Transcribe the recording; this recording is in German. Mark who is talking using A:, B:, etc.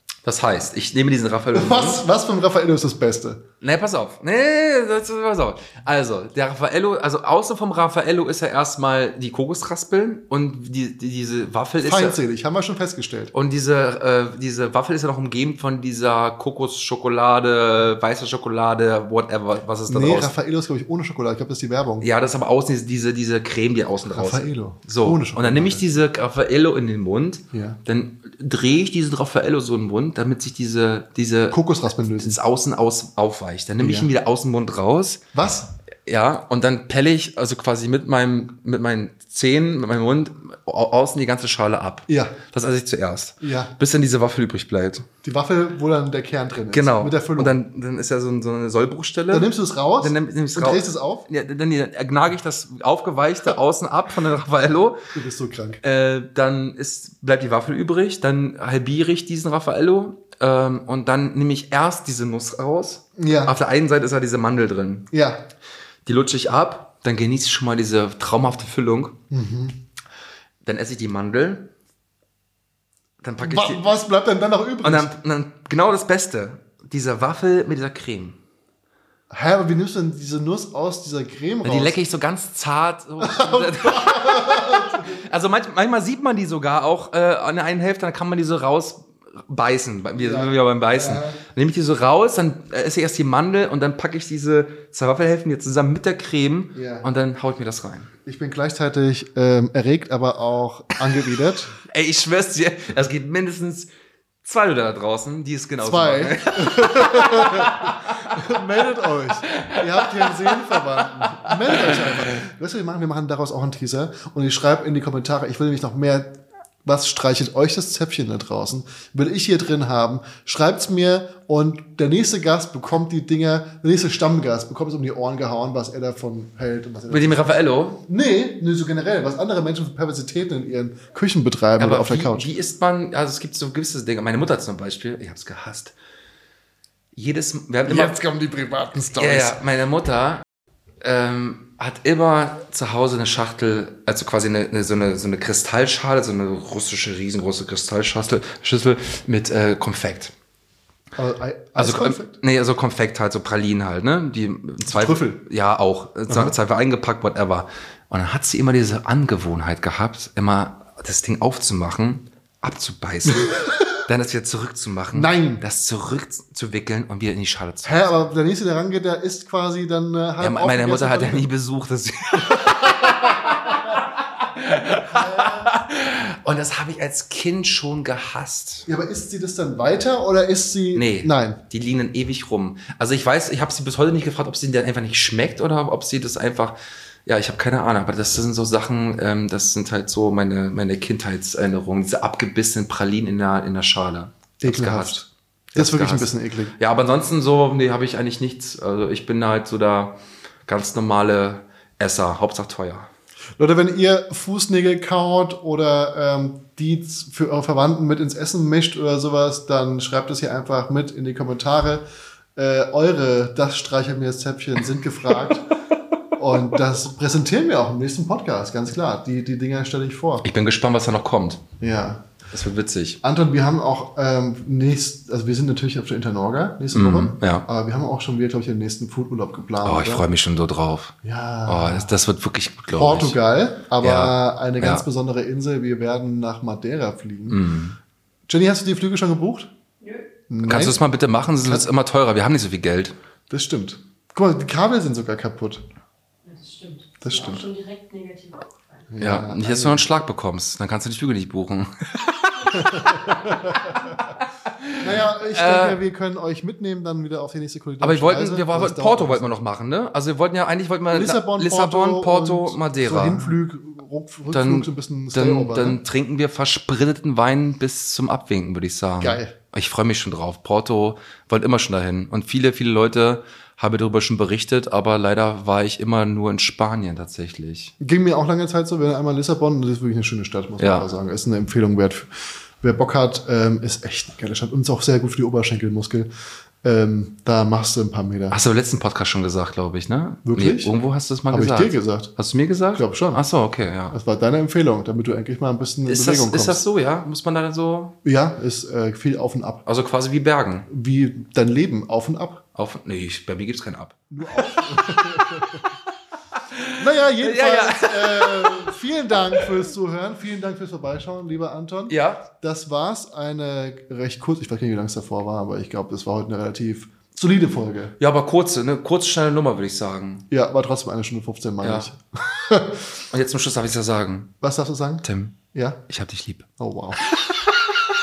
A: Das heißt, ich nehme diesen Raffaello. in den Mund.
B: Was, was vom Raffaello ist das Beste?
A: Nee, pass auf. Nee, das, pass auf. Also, der Raffaello, also außen vom Raffaello ist ja erstmal die Kokosraspeln und die, die, diese Waffel ist Oh, ja,
B: Feindselig, haben wir schon festgestellt.
A: Und diese, äh, diese Waffel ist ja noch umgeben von dieser Kokosschokolade, weißer Schokolade, whatever, was ist da
B: Nee,
A: draus?
B: Raffaello ist, glaube ich, ohne Schokolade. Ich glaube, das ist die Werbung.
A: Ja, das ist aber außen diese, diese, diese Creme, die außen draus
B: Raffaello.
A: So,
B: Ohne
A: und dann nehme ich
B: Schokolade.
A: diese Raffaello in den Mund,
B: Ja.
A: dann drehe ich diesen Raffaello so in den Mund, damit sich diese, diese
B: Kokosraspeln
A: das
B: lösen.
A: Außen aus, aufweicht. Dann nehme ich
B: Ja.
A: ihn wieder aus dem Mund raus,
B: Was?
A: ja, und dann pelle ich also quasi mit meinem, mit meinen Zähnen, mit meinem Mund au- außen die ganze Schale ab.
B: Ja.
A: Das esse ich zuerst.
B: Ja.
A: Bis dann diese Waffel übrig bleibt.
B: Die Waffel, wo dann der Kern drin ist.
A: Genau.
B: Mit der Füllung.
A: Und dann, dann ist ja so, ein- so eine Sollbruchstelle.
B: Dann nimmst du es raus
A: Dann nimm, nimm ich's
B: und
A: raus.
B: drehst es auf.
A: Ja, dann, dann gnage ich das aufgeweichte außen ab von der Raffaello.
B: Du bist so krank.
A: Äh, dann ist, bleibt die Waffel übrig. Dann halbiere ich diesen Raffaello. Ähm, und dann nehme ich erst diese Nuss raus.
B: Ja.
A: Auf der einen Seite ist ja diese Mandel drin.
B: Ja.
A: Die lutsche ich ab. Dann genieße ich schon mal diese traumhafte Füllung.
B: Mhm.
A: Dann esse ich die Mandel. Dann packe ich
B: Wa
A: die.
B: was bleibt denn dann noch übrig?
A: Und dann, und dann genau das Beste. Diese Waffel mit dieser Creme.
B: Hä, aber wie nimmst du denn diese Nuss aus dieser Creme raus?
A: Die lecke ich so ganz zart. So. also manch, manchmal sieht man die sogar auch äh, an der einen Hälfte, dann kann man die so rausbeißen. Bei- Wir sind wieder beim Beißen. Dann nehme ich die so raus, dann äh, esse ich erst die Mandel und dann packe ich diese zwei Waffelhälften jetzt zusammen mit der Creme
B: Ja.
A: und dann haut mir das rein.
B: Ich bin gleichzeitig ähm, erregt, aber auch angewidert.
A: Ey, ich schwör's dir, es gibt mindestens zwei Leute da draußen, die es genauso
B: Zwei.
A: machen.
B: Meldet euch. Ihr habt hier einen Seelenverwandten. Meldet euch einfach. Weißt du, wir machen, wir machen daraus auch einen Teaser und ich schreibe in die Kommentare, ich will nämlich noch mehr Was streichelt euch das Zäpfchen da draußen? Will ich hier drin haben? Schreibt's mir und der nächste Gast bekommt die Dinger, der nächste Stammgast bekommt es um die Ohren gehauen, was er davon hält und was er
A: Mit dem Raffaello.
B: Nee, nee, so generell, was andere Menschen für Perversitäten in ihren Küchen betreiben oder auf
A: wie,
B: der Couch.
A: wie isst man, also es gibt so gewisse Dinge. Meine Mutter zum Beispiel, ich hab's gehasst. Jedes, wir haben immer,
B: kommen die privaten Stories.
A: ja, ja, meine Mutter ähm, hat immer zu Hause eine Schachtel, also quasi eine, eine, so, eine, so eine Kristallschale, so eine russische riesengroße Kristallschüssel Schüssel mit äh, Konfekt.
B: Also, Ei-
A: Also,
B: Konfekt?
A: Konfekt? Nee, also Konfekt halt, so Pralinen halt, ne? Die im Zweifel,
B: Trüffel. Mhm.
A: Ja, auch. Im Zweifel eingepackt, whatever. Und dann hat sie immer diese Angewohnheit gehabt, immer das Ding aufzumachen, abzubeißen, dann das wieder zurückzumachen,
B: Nein.
A: das zurückzuwickeln und wieder in die Schale zu.
B: Hä, aber der nächste, der rangeht, der ist quasi dann äh, halb
A: Ja, me- meine
B: aufgegessen
A: Mutter hat ja
B: und-
A: nie Besuch, deswegen. und das habe ich als Kind schon gehasst.
B: Ja, aber isst sie das dann weiter oder isst sie.
A: Nee.
B: Nein.
A: Die liegen dann ewig rum. Also ich weiß, ich habe sie bis heute nicht gefragt, ob sie dann einfach nicht schmeckt oder ob sie das einfach. Ja, ich habe keine Ahnung, aber das sind so Sachen, ähm, das sind halt so meine, meine Kindheitserinnerungen, diese abgebissenen Pralinen in der, in der Schale. Ich hab's
B: Ekelhaft.
A: gehasst. Ich
B: Das
A: hab's
B: ist wirklich ein
A: gehasst.
B: bisschen eklig.
A: Ja, aber ansonsten so, nee, habe ich eigentlich nichts. Also ich bin halt so der ganz normale Esser, Hauptsache teuer.
B: Leute, wenn ihr Fußnägel kaut oder ähm, die z- für eure Verwandten mit ins Essen mischt oder sowas, dann schreibt es hier einfach mit in die Kommentare. Äh, eure, das streichelt mir das Zäpfchen, sind gefragt. Und das präsentieren wir auch im nächsten Podcast, ganz klar. Die, die Dinger stelle ich vor.
A: Ich bin gespannt, was da noch kommt.
B: Ja.
A: Das wird witzig.
B: Anton, wir haben auch ähm, nächst, also wir sind natürlich auf der Internorga nächste Woche,
A: Mhm, ja.
B: aber wir haben auch schon wieder, glaube ich, den nächsten Foodurlaub geplant.
A: Oh, ich
B: oder?
A: freue mich schon so drauf.
B: Ja.
A: Oh, das, das wird wirklich gut, glaube ich.
B: Portugal, aber
A: Ja.
B: eine ganz
A: Ja. Mhm.
B: besondere Insel. Wir werden nach Madeira fliegen. Jenny, hast du die Flüge schon gebucht? Nö. Nein,
A: Kannst du das mal bitte machen? Es wird immer teurer. Wir haben nicht so viel Geld.
B: das stimmt. Guck mal, die Kabel sind sogar kaputt.
C: Das stimmt.
B: Das
C: Ist mir
B: stimmt.
C: Auch schon direkt negativ aufgefallen.
A: Ja, nicht, dass du noch einen Schlag bekommst. Dann kannst du die Flüge nicht buchen.
B: Naja, ich denke, wir können euch mitnehmen dann wieder auf die nächste Kulinarik.
A: Äh, Aber wir wollten, wir wollten Porto wollten wir noch machen, ne? Also wir wollten ja eigentlich wollten wir
B: Lissabon,
A: na- Lissabon, Porto,
B: und So
A: Madeira.
B: Hinflug, Ruck- Rückflug,
A: dann,
B: so ein bisschen
A: dann,
B: Stayover, ne?
A: dann trinken wir verspritteten Wein bis zum Abwinken, würde ich sagen.
B: Geil.
A: Ich freue mich schon drauf. Porto wollte immer schon dahin. Und viele, viele Leute haben darüber schon berichtet, aber leider war ich immer nur in Spanien tatsächlich.
B: Ging mir auch lange Zeit so, wenn einmal Lissabon, das ist wirklich eine schöne Stadt, muss
A: Ja.
B: man mal sagen. Ist eine Empfehlung wert. Wer Bock hat, ähm, ist echt eine geile Stadt und ist auch sehr gut für die Oberschenkelmuskel. Ähm, da machst du ein paar Meter.
A: Hast du im letzten Podcast schon gesagt, glaube ich, ne?
B: Wirklich?
A: irgendwo hast du das mal
B: Hab ich
A: gesagt.
B: dir gesagt.
A: Hast du mir gesagt?
B: Ich glaub schon.
A: Ach so, okay, ja.
B: Das war deine Empfehlung, damit du endlich mal ein bisschen in
A: Ist das,
B: Bewegung
A: ist
B: kommst.
A: das so, ja? Muss man da so,
B: Ja, ist äh, viel auf und ab.
A: also quasi wie Bergen.
B: Wie dein Leben auf und ab.
A: Auf, nee, ich, bei mir gibt's keinen Ab.
B: Naja, jedenfalls Äh, vielen Dank fürs Zuhören, vielen Dank fürs Vorbeischauen, lieber Anton.
A: Ja.
B: Das war's, eine recht kurz, ich weiß gar nicht, wie lange es davor war, aber ich glaube, das war heute eine relativ solide Folge.
A: Ja, aber kurze, eine kurze, schnelle Nummer, würde ich sagen.
B: Ja, war trotzdem eine Stunde 15, meine
A: Ja.
B: ich.
A: Und jetzt zum Schluss darf ich's ja sagen.
B: Was darfst du sagen?
A: Tim,
B: Ja?
A: ich hab dich lieb.
B: Oh, wow.